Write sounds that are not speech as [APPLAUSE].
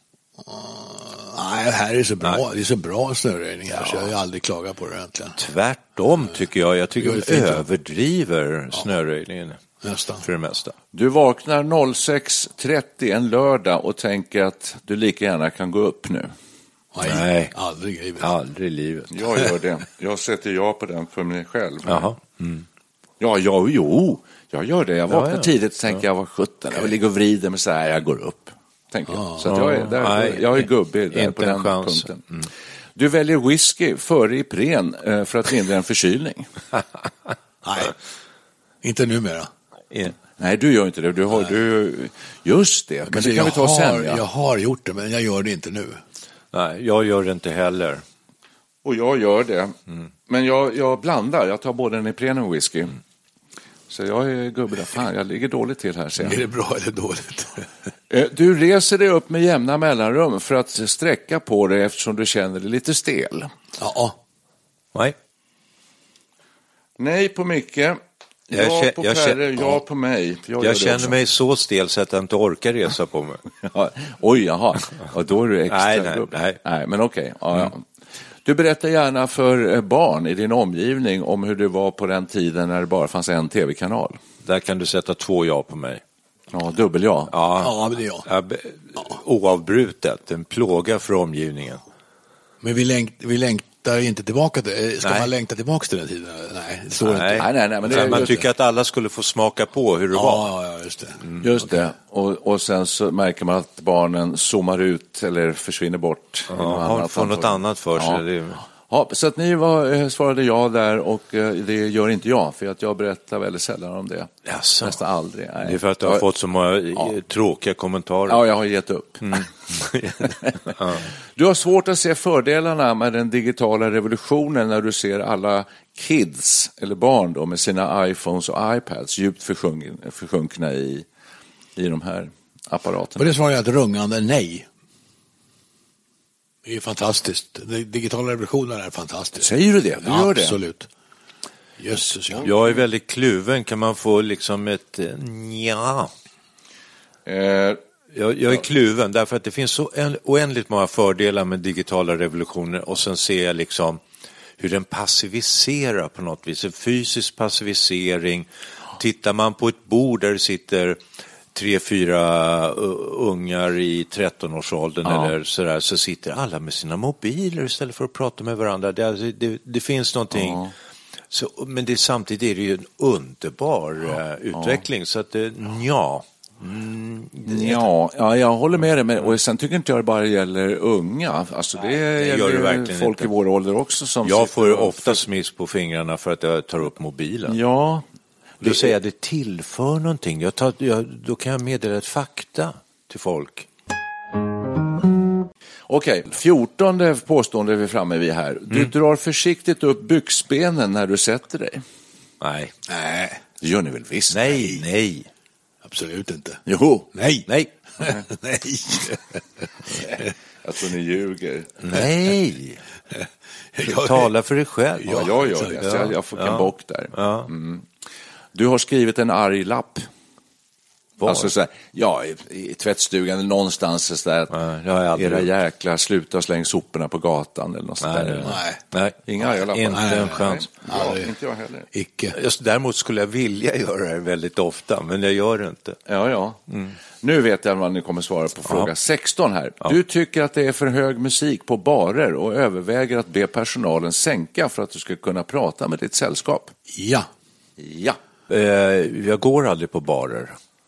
Ah, Nej, det här är så bra. Det är så bra snöröjning här så jag har ju aldrig klagat på det egentligen. Tvärtom tycker jag. Jag tycker Det är vi fint, ja. överdriver snöröjningen Nästan. för det mesta. Du vaknar 06.30 en lördag och tänker att du lika gärna kan gå upp nu. Nej, Nej. aldrig i livet. Aldrig i livet. Jag gör [LAUGHS] det. Jag sätter ja på den för mig själv. Jaha. Ja, ja jo, jag gör det. Jag vaknar Ja, ja. tidigt och tänker jag var 17. Jag ligger och vrider mig så här, jag går upp. Tänker jag. Så att jag, är där, Nej, jag är gubbig där inte på en den chans. Mm. punkten. Du väljer whisky före Ipren eh, för att lindra en förkylning. Nej, inte numera. Ja. Nej, du gör inte det. Du har, du, just det, men det kan vi jag ta har, sen. Jag Ja. har gjort det, men jag gör det inte nu. Nej, jag gör det inte heller. Och jag gör det. Mm. Men jag, jag blandar. Jag tar både en Ipren och en whisky. Så jag är gubbe där. Fan, jag ligger dåligt till här. Ser jag. Är det bra eller dåligt? [LAUGHS] Eh, Du reser dig upp med jämna mellanrum för att sträcka på dig eftersom du känner dig lite stel. ja, Nej. Nej på Micke, ja Jag kä- på jag kä- Perre, ja på mig. gör Jag det känner också. mig så stel så att jag inte orkar resa på mig. [LAUGHS] Ja, Oj, jaha. Ja, då är du extra [LAUGHS] Nej, nej, gubb. nej. Mm. men okej. Ja, ja. Du berättar gärna för eh, barn i din omgivning om hur det var på den tiden när det bara fanns en tv-kanal. Där kan du sätta två ja på mig. Ja, dubbel ja. ja, men det är jag. Ja, be- Oavbrutet, en plåga för omgivningen. Men vi, längt, vi längtar ju inte tillbaka till, eh, ska Nej. man längta tillbaka till den tiden? Nej, det står inte. Nej, Nej, nej, nej, men det är man just tycker att alla skulle få smaka på hur det var. Ja, ja, ja, just det. Just det. Och, och sen så märker man att barnen zoomar ut eller försvinner bort. i Ja, har- får Han något annat för sig. Det är- Ja, så att ni var, eh, svarade ja där och eh, det gör inte jag för att jag berättar väldigt sällan om det. Jaså. Nästan aldrig. nej. Det är för att du har Jag- fått så många Mm. eh, Ja. tråkiga kommentarer. Ja, jag har gett upp. [LAUGHS] Du har svårt att se fördelarna med den digitala revolutionen när du ser alla kids, eller barn då, med sina iPhones och iPads djupt försjunk- försjunkna i, i de här På apparaterna. det svarar jag ett rungande nej. Det är ju fantastiskt. Den digitala revolutionen är fantastisk. Säger du det? Du gör det? Absolut. Jösses ja. Jag är väldigt kluven. Kan man få liksom ett eh, nja? Eh, Jag, jag är kluven därför att det finns så en, oändligt många fördelar med digitala revolutioner och sen ser jag liksom hur den passiviserar på något vis, en fysisk passivisering. Tittar man på ett bord där det sitter tre, fyra uh, ungar i 13-årsåldern eller sådär så sitter alla med sina mobiler istället för att prata med varandra. Det, alltså, det, det finns någonting så, men det, samtidigt är det ju en underbar eh, utveckling så att uh, Mm, ja. Mm. Ja, ja, jag håller med dig. Men, och sen tycker inte jag det bara gäller unga. Alltså, det, det gör gäller det ju verkligen folk inte. i vår ålder också. Som Jag sitter får och- ofta smisk på fingrarna för att jag tar upp mobilen. Ja, Då säger jag det tillför någonting. Jag tar, jag, då kan jag meddela ett fakta till folk. Okej, fjortonde påstående är vi framme vid här. Du drar försiktigt upp byxbenen när du sätter dig. Nej, Nej, Det gör ni väl visst? nej, nej, absolut inte. Jo, Nej. nej, [LAUGHS] Nej. jag tror ni ljuger. [LAUGHS] nej. Jag- Tala för dig själv. Ja, jag gör det, så jag, jag får en bock där. Mm. Du har skrivit en arg lapp. Var? Alltså så här, ja, i, i tvättstugan eller någonstans så där. att Nej, det har jag aldrig Era gjort. jäklar, sluta släng soporna på gatan eller något sånt Nej, där. nej, Nej. nej. Inga arga lappar. Inte Nej, en chans. nej. Ja, inte jag heller. Icke. Just Däremot skulle jag vilja göra det väldigt ofta, men jag gör det inte. Ja, ja. Mm. Nu vet jag vad ni kommer svara på fråga 16 här. Du tycker att det är för hög musik på barer och överväger att be personalen sänka för att du ska kunna prata med ditt sällskap. Ja. Ja. Eh, Jag går aldrig på barer.